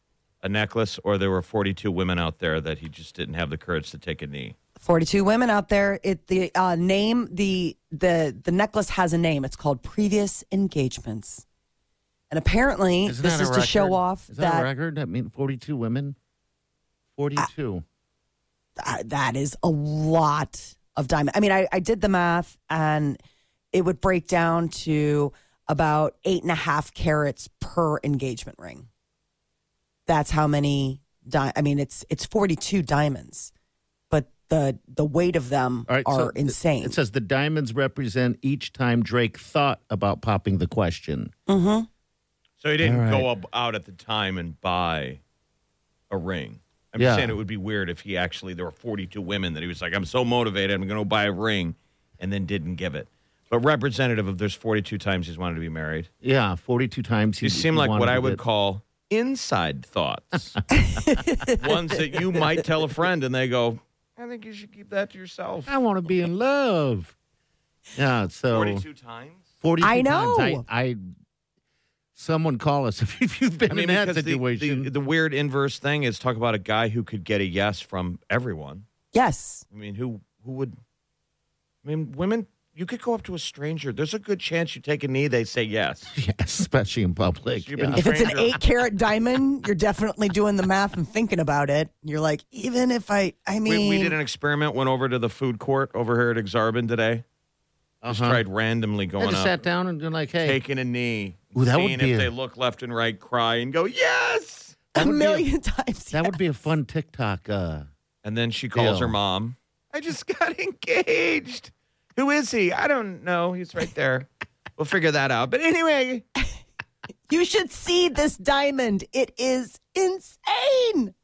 a necklace, or there were 42 women out there that he just didn't have the courage to take a knee. 42 women out there. It the uh, name the the the necklace has a name. It's called previous engagements. And apparently, Isn't this that a is to show record? off Is that, a record? I mean, 42 women? 42. that, uh, that is a lot of diamond. I mean, I, I did the math and it would break down to about eight and a half carats per engagement ring. That's how many di- I mean, it's it's forty two diamonds, but the the weight of them All right, so are th- insane. It says the diamonds represent each time Drake thought about popping the question. So he didn't All go up, out at the time and buy a ring. I'm Yeah. just saying it would be weird if he actually there were 42 women that he was like, I'm so motivated, I'm going to buy a ring, and then didn't give it. But representative of there's 42 times he's wanted to be married. Yeah, 42 times he These seem he like what wanted I to would get- call inside thoughts, ones that you might tell a friend, and they go, I think you should keep that to yourself. I want to be in love. Yeah, so 42 times. 42 I know. times. I, I someone call us if, if you've been I mean, in that because the- situation. the, the weird inverse thing is talk about a guy who could get a yes from everyone. yes. I mean, who who would? I mean, women. You could go up to a stranger. There's a good chance you take a knee. They say yes. yeah, especially in public. You've been- yeah. If it's an Stranger. eight carat diamond, you're definitely doing the math and thinking about it. You're like, even if I, I mean, we, we did an experiment. Went over to the food court over here at Exarban today. Just Uh-huh. tried randomly I going just up, sat down and been like, hey, taking a knee, Ooh, that would seeing be if a- they look left and right, cry and go yes. a would be a- million times. that would be a fun TikTok. Uh, And then she calls Ew. her mom. I just got engaged. Who is he? I don't know. He's right there. we'll figure that out. But anyway, You should see this diamond. It is insane.